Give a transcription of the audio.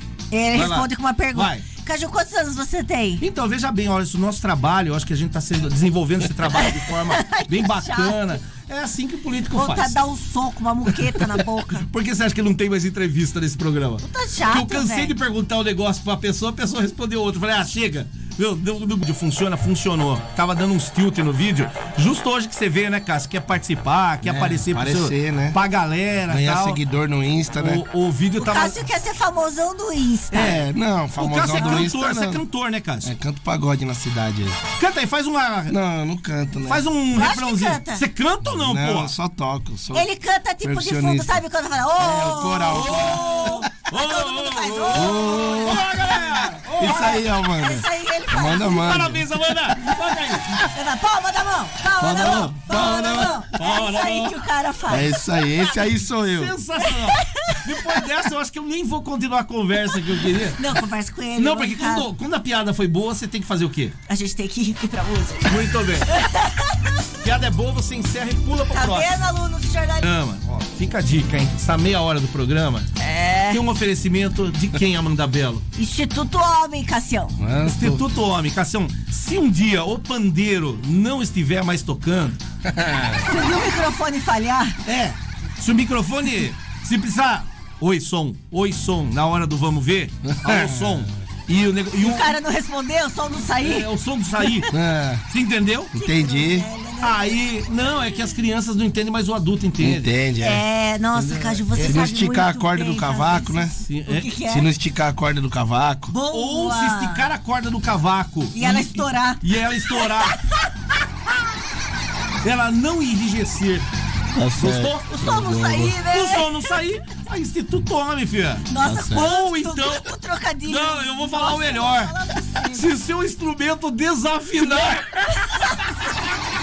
Ele Vai lá. responde com uma pergunta. Vai. Caju, quantos anos você tem? Então, veja bem, olha, isso é o nosso trabalho, eu acho que a gente tá sendo, desenvolvendo esse trabalho de forma bem bacana. É assim que o político Vontade faz. de dar um soco, uma muqueta na boca. Por que você acha que não tem mais entrevista nesse programa? Tá chato, Porque eu cansei velho. de perguntar um negócio pra pessoa, a pessoa respondeu outro. Eu falei, ah, chega. Meu, deu, deu, deu, funciona, funcionou. Tava dando uns tilt no vídeo. Justo hoje que você veio, né, Cássio? Quer participar, quer É, aparecer, pro aparecer, seu, né? pra galera Ganhar tal. seguidor no Insta, né? O, o vídeo O tava... Cássio quer ser famosão do Insta. É, não, O famosão Cássio é do cantor, Insta, você é cantor, né, Cássio? É, canto pagode na cidade aí. Canta aí, faz uma... Não, eu não canto, né? Faz um refrãozinho. canta. Você canta ou não, Não, pô? eu só toco. Sou... Ele canta tipo de fundo, sabe quando fala? É, Ô, o coral. o coral. Ô, Aí todo mundo faz. ô, Ô, ô, galera! Ô, Isso aí, Amanda. Isso aí Manda, manda. Parabéns, Amanda! Manda aí! Ele fala, palma da mão, palma da mão, palma da mão. É isso aí que o cara É faz. isso aí, esse aí sou eu. Sensacional! Depois dessa, eu acho que eu nem vou continuar a conversa que eu queria. Não, conversa com ele. Não, porque quando, quando a piada foi boa, você tem que fazer o quê? A gente tem que ir pra música. Muito bem. piada é boa, você encerra e pula pro Tá próximo. vendo, aluno do jornalismo? Programa, ó, fica a dica, hein? Essa meia hora do programa É. tem um oferecimento de quem, Amanda Belo? Instituto Homem, Cassião. Mano, tô- Instituto Homem, Cassião, se um dia o pandeiro não estiver mais tocando, Se o microfone falhar, é, se o microfone, se precisar, oi som, oi som, na hora do vamos ver, alô som, e o, nego- e o cara não respondeu, o som não saiu. é o som do sair, É, você entendeu? entendi. Aí, não, é que as crianças não entendem, mas o adulto entende. Entende, é. É, nossa, Caju, você Se sabe não esticar a muito corda bem do cavaco, fazer né? isso. Sim, O é. que, que é? Se não esticar a corda do cavaco. Boa. Ou se esticar a corda do cavaco. E ela estourar. E ela estourar. ela não enrijecer. Gostou? O som não sair, né? O som não sair, a Instituto Homem, filha. Nossa, certo. quanto Ou então- o trocadilho. Não, eu vou falar o melhor. fala você. Se seu instrumento desafinar,